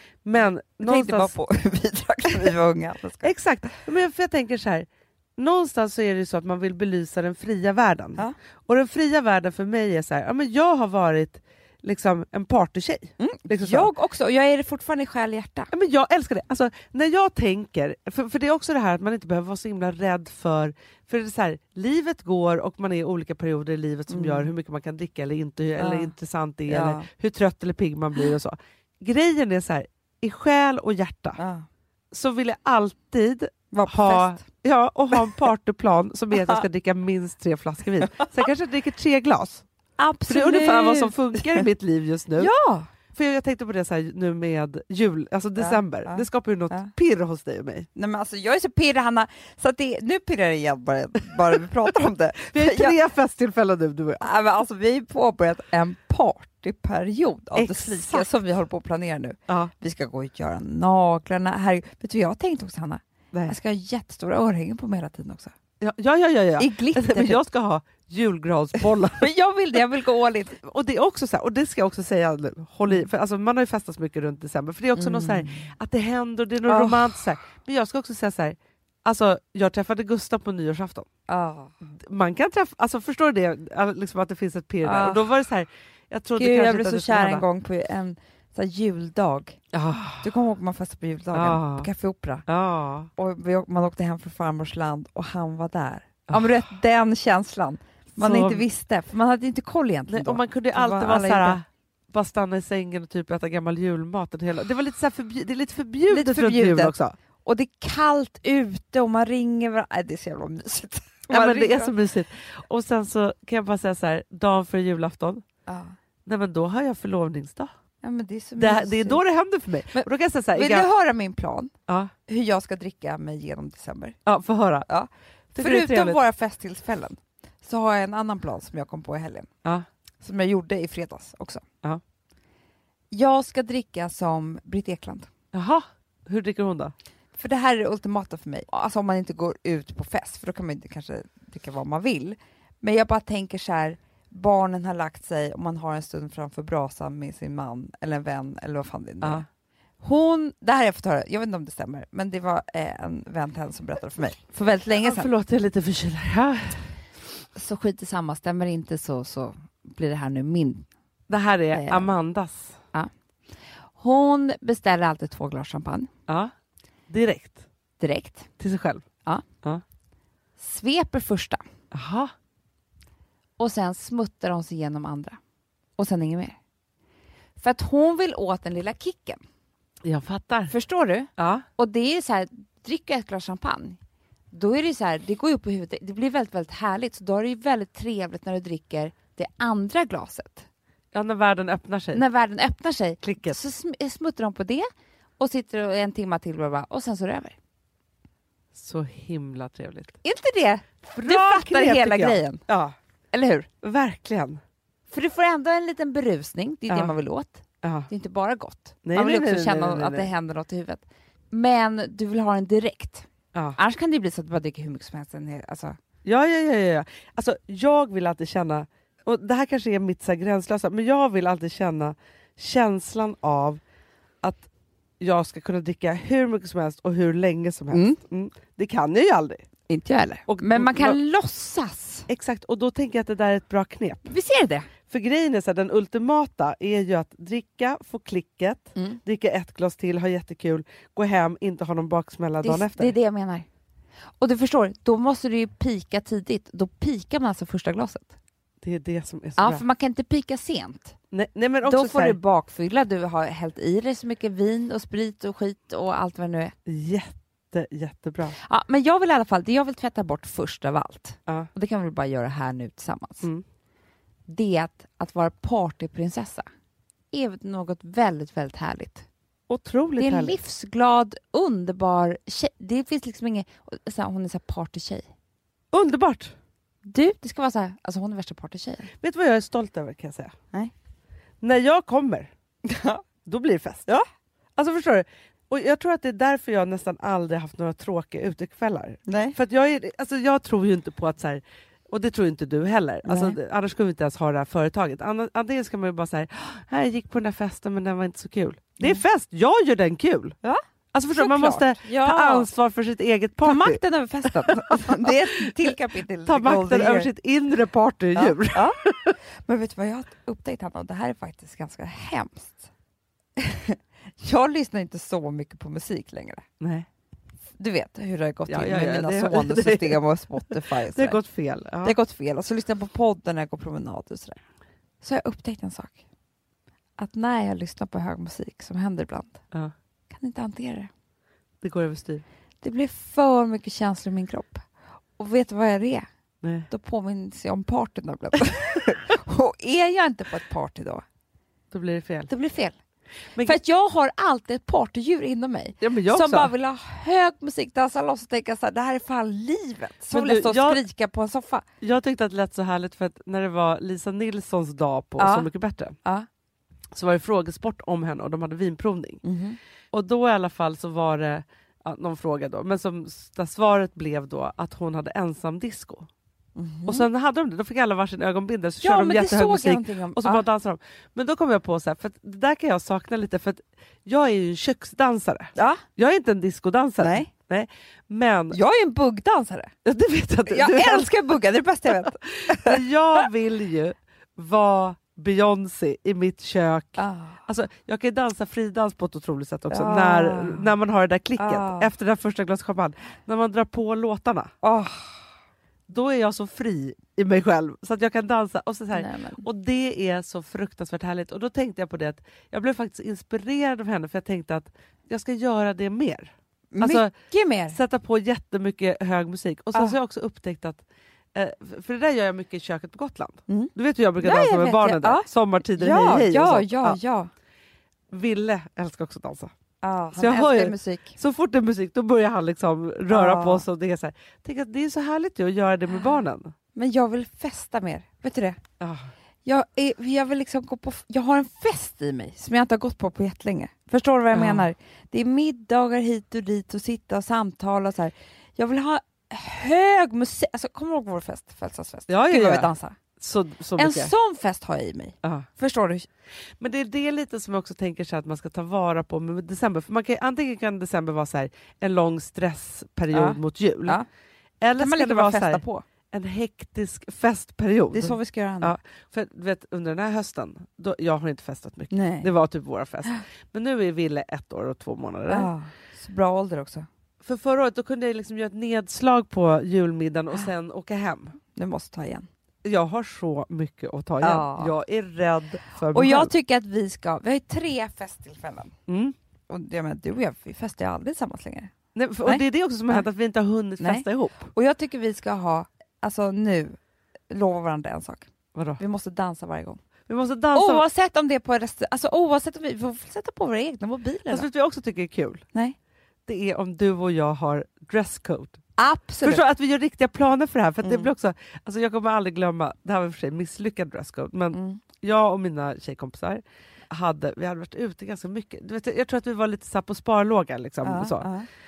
Men Jag tänkte bara någonstans... på hur vi drack när vi var unga. Jag skojar. Exakt. Men för jag tänker så här. Någonstans så är det ju så att man vill belysa den fria världen. Ja. Och den fria världen för mig är så här, ja, men jag har varit liksom en partytjej. Mm, Liksom så. Jag också, och jag är det fortfarande i själ och hjärta. Ja, men jag älskar det. Alltså, när jag tänker, för, för det är också det här att man inte behöver vara så himla rädd för, för det är så här, livet går och man är i olika perioder i livet som Mm. gör hur mycket man kan dricka eller inte, hur, eller Ja. intressant det är, Ja. eller hur trött eller pigg man blir och så. Grejen är så här, i själ och hjärta Ja. så vill jag alltid Var på Ha- fest. ja, och ha en partyplan som är att jag ska dricka minst tre flaskor vin. Sen kanske jag dricker tre glas. För det Absolut. är ungefär vad som funkar i mitt liv just nu. Ja! För jag, jag tänkte på det så här nu med jul, alltså december. ja, Det skapar ju något ja. pirr hos dig och mig. Nej, men alltså, jag är så pirrig Hanna, så att det, nu pirrar det igen bara, bara vi pratar om det. Vi har ju Jag- tre festtillfällen nu, du och jag. Nej, men alltså, vi har påbörjat en partyperiod av det Exakt. slika som vi håller på att planera nu. Ja, vi, Vi ska gå och göra naglarna. Här, vet du vad jag har tänkt också Hanna? nej. Alltså, Jag ska ha jättestora örhängen på mig hela tiden också. Ja, ja, ja. ja, ja. I glitter. Men jag ska ha julgransbollar. Men jag vill det, jag vill gå all in. Och det är också så här, och det ska jag också säga, håll Mm. i, för alltså, man har ju festat mycket runt december, för det är också något så här, att det händer, det är något Ah. romantiskt. Så här. Men jag ska också säga så här, alltså, jag träffade Gustav på nyårsafton. Ah. Man kan träffa, alltså, förstår du det? All- Liksom att det finns ett pirr där. Ah. Och då var det så här, jag trodde Gud, kanske jag blev inte att så det skulle kär en hända. gång på en så här, juldag. Ah, Du kommer ihåg när man festade på juldagen Ja. på Café Opera? ah. Och vi, å- man åkte hem från farmors land och han var där. Ja, men du vet, den känslan. Man Ah. Så- inte visste, för man hade inte koll egentligen Nej, då. och man kunde ju Det var alltid vara alla så här, gjorde. bara stanna i sängen och typ äta gammal julmat. en Hela. Det, var lite så här förbju- det är lite förbjudet, Lite runt förbjudet. jul också. Och det är kallt ute och man ringer varandra. Nej, det är så jävla mysigt. Ja, Man men det är ringer- så mysigt. Och sen så kan jag bara säga så här, dagen före julafton, Ja. nej men då har jag förlovningsdag. ja, men det är så Det, här- mysigt. det är då det händer för mig. Men- och då kan jag säga så här, Vill du Iga- höra min plan? ja, Hur jag ska dricka mig genom december? ja, få höra. Ja. Tycker det är Förutom trevligt. våra festtillfällen så har jag en annan plan som jag kom på i helgen. Ja. Som jag gjorde i fredags också. Ja. Jag ska dricka som Britt Ekland. Jaha, hur dricker hon då? För det här är det ultimata för mig. Alltså om man inte går ut på fest, för då kan man ju kanske dricka vad man vill. Men jag bara tänker så här, barnen har lagt sig och man har en stund framför brasan med sin man eller en vän eller vad fan det nu är. Ja. Hon, det här har jag fått höra, jag vet inte om det stämmer, men det var eh, en vän till henne som berättade för mig för väldigt länge sedan. Förlåt, jag är lite förkyld. Ja. Så skit i samma, stämmer det inte så, så blir det här nu min. Det här är Eh. Amandas. Hon beställer alltid två glas champagne Ja. Direkt, direkt, till sig själv. sveper första Jaha. och sen smuttar hon sig igenom andra. Och sen inget mer. För att hon vill åt den lilla kicken. Jag fattar. Förstår du? Ja. Och det är ju så här, dricker jag ett glas champagne, då är det ju så här, det går ju upp i huvudet, det blir väldigt, väldigt härligt. Så då är det ju väldigt trevligt när du dricker det andra glaset. ja, när världen öppnar sig. När världen öppnar sig Klicket. så sm- eh, smuttar de på det och sitter och en timma till bla bla, och sen så är det över. Så himla trevligt. Är inte det? du Bra fattar knep, hela tycker jag. grejen, Ja, eller hur? verkligen. För du får ändå en liten berusning, det är det Ja. man vill åt. Ja. Det är inte bara gott. Nej, man nej, vill också nej, känna nej, nej, att det nej. händer något i huvudet. Men du vill ha den direkt. Ja. Mm. Annars kan det bli så att du bara dricker hur mycket som helst. en hel- Alltså, Ja, ja, ja, ja. ja. Alltså, jag vill alltid känna, och det här kanske är mitt så här gränslösa, men jag vill alltid känna känslan av att jag ska kunna dricka hur mycket som helst och hur länge som helst. Mm. Mm. Det kan jag Mm. ju aldrig. inte jag heller. Och- Men man kan och- låtsas. Exakt, och då tänker jag att det där är ett bra knep. Visst är det det? För grejen är så här, den ultimata är ju att dricka, få klicket, dricka ett glas till, ha jättekul, gå hem, inte ha någon baksmälla dagen Det, efter. det är det jag menar. Och du förstår, då måste du ju pika tidigt. Då pikar man alltså första glaset. Det är det som är så Ja, bra. för man kan inte pika sent. Nej, nej, men också Då får så här, du bakfylla. Du har hällt i dig så mycket vin och sprit och skit och allt vad det nu är. jätte, jättebra. Ja, men jag vill i alla fall, det jag vill tvätta bort först av allt, Ja. och det kan vi bara göra här nu tillsammans, Mm. det är att, att vara partyprinsessa är något väldigt, väldigt härligt. Otroligt Det är en härligt. livsglad, underbar tjej. Det finns liksom ingen... och Så här, hon är så här partytjej. Underbart! Du, det ska vara så här, alltså hon är värsta partytjejen. Vet du vad jag är stolt över kan jag säga? Nej. När jag kommer, då blir det fest. Ja. Alltså förstår du? Och jag tror att det är därför jag nästan aldrig haft några tråkiga utekvällar. Nej. För att jag, är, alltså jag tror ju inte på att så här, och det tror ju inte du heller, alltså, Nej. det- annars skulle vi inte ens ha det här företaget. Anna- Antingen ska man ju bara säga här jag gick på den där festen men den var inte så kul. Det är fest, jag gör den kul! Ja. Alltså förstår du, man måste ta ansvar för sitt eget Ta party. makten över festen. det är ett till kapitel. Ta The Golden makten över Year. sitt inre partydjur. Ja. Ja. Men vet du vad jag har upptäckt Hanna? Och Det här är faktiskt ganska hemskt. jag lyssnar inte så mycket på musik längre. Nej, Du vet hur det har gått Ja, till ja, med ja, mina det har- soner, det- system och Spotify. Och det det, har gått fel. Ja. det har gått fel. Och så lyssnar jag på podden när jag går promenad och sådär. Så har jag upptäckt en sak. Att när jag lyssnar på hög musik, som händer ibland, Ja. kan inte hantera det. det går överstyr. Det blir för mycket känslor i min kropp. Och vet du vad jag är? Nej. Då påminns jag om partyn ibland. och är jag inte på ett party då, Då blir det fel. det blir fel. Men- För att jag har alltid ett partydjur inom mig. Ja, men jag som också. bara vill ha hög musik, dansa loss och tänka så här, det här är fan livet. Som Men vill jag du, stå och jag- skrika på en soffa. Jag tyckte att det lät så härligt för att när det var Lisa Nilssons dag på Ja. Så mycket bättre Ja. Mhm. så var det frågesport om henne och de hade vinprovning. Och då i alla fall så var det, ja, ja, någon fråga då, men som, där svaret blev då att hon hade ensam disco. Mhm. Och sen hade de det, då fick alla varsin ögonbindel så ja, körde men de det såg jättehög jag Ah. musik någonting om. och så bara dansade de. Men då kom jag på så här, för att det där kan jag sakna lite för att jag är ju en köksdansare. ja. Jag är inte en Ja. discodansare. Nej. Men Jag är ju en buggdansare. det vet jag inte. Jag Du- älskar buggar, det är det bästa jag vet. Men jag vill ju vara Beyoncé i mitt kök. Ah. Alltså, jag kan ju dansa fridans på ett otroligt sätt också, Ah. när, när man har det där klicket. Ah. Efter det där första glaset champagne. När man drar på låtarna, Åh, då är jag så fri i mig själv så att jag kan dansa. Och, så så här. nej, men. och det är så fruktansvärt härligt. Och då tänkte jag på det att jag blev faktiskt inspirerad av henne för jag tänkte att jag ska göra det mer. Alltså, Mycket mer. sätta på jättemycket hög musik. Och sen Ah. så har jag också upptäckt att, eh, f- för det där gör jag mycket i köket på Gotland. Mm. Du vet hur jag brukar Ja, dansa jag med vet barnen det. där? Ja. Sommartider, ja, hej hej. och ja, sånt. ja, ja. Ville älskar också att dansa. Ah, Så han jag har älskar ju- ju musik. Så fort det är musik då börjar han liksom röra Ja. på sig. Och det, är så här. Tänk att det är så härligt ju att göra det med barnen. Men jag vill festa mer. Vet du det? Ah. Jag, är, jag, vill liksom gå på, f- jag har en fest i mig som jag inte har gått på på jättelänge. Förstår du vad jag Ja. menar? Det är middagar hit och dit och sitta och samtala och så här. Jag vill ha hög musik. Alltså, kommer du ihåg vår fest? Födelsedagsfest? Ja, ja, Gud vad ja. vi dansade. Så, så En mycket. sån fest har jag i mig. Ja. Förstår du? Men det är det lite som jag också tänker så här att man ska ta vara på med december. För man kan, antingen kan december vara så här, en lång stressperiod Ja. mot jul. Ja. Eller Kan man ska lika det bra vara så festa här, på. en hektisk festperiod. Det är så vi ska göra nu. Ja. För du vet, under den här hösten, då, jag har inte festat mycket. Nej. Det var typ våra fest. Men nu är Ville ett år och två månader. Ja. Ah, Så bra ålder också. För förra året då kunde jag liksom göra ett nedslag på julmiddagen och sen åka hem. Nu måste jag ta igen. Jag har så mycket att ta igen. Ja. Jag är rädd för Och mig jag själv. tycker att vi ska, vi har ju tre festtillfällen. Mm. Och jag menar, du och jag, vi festar ju aldrig tillsammans längre. Nej, för, Nej. och det är det också som har hänt, att vi inte har hunnit Nej. festa ihop. Och jag tycker vi ska ha, alltså nu, lova varandra en sak. Vadå? Vi måste dansa varje gång. Vi måste dansa. Oavsett om det är på en restaurang, alltså oavsett om vi, vi får sätta på våra egna mobiler. Fast då. vet du vad jag också tycker är kul? Nej. Det är om du och jag har dresscode. Absolut. Förstår du, att vi gör riktiga planer för det här. För att det Mm. blir också, alltså jag kommer aldrig glömma, det här var i och för sig misslyckad dresscode, men Mm. jag och mina tjejkompisar hade, vi hade varit ute ganska mycket. Du vet, jag tror att vi var lite så här på sparlåga. Liksom, Ja, så. ja.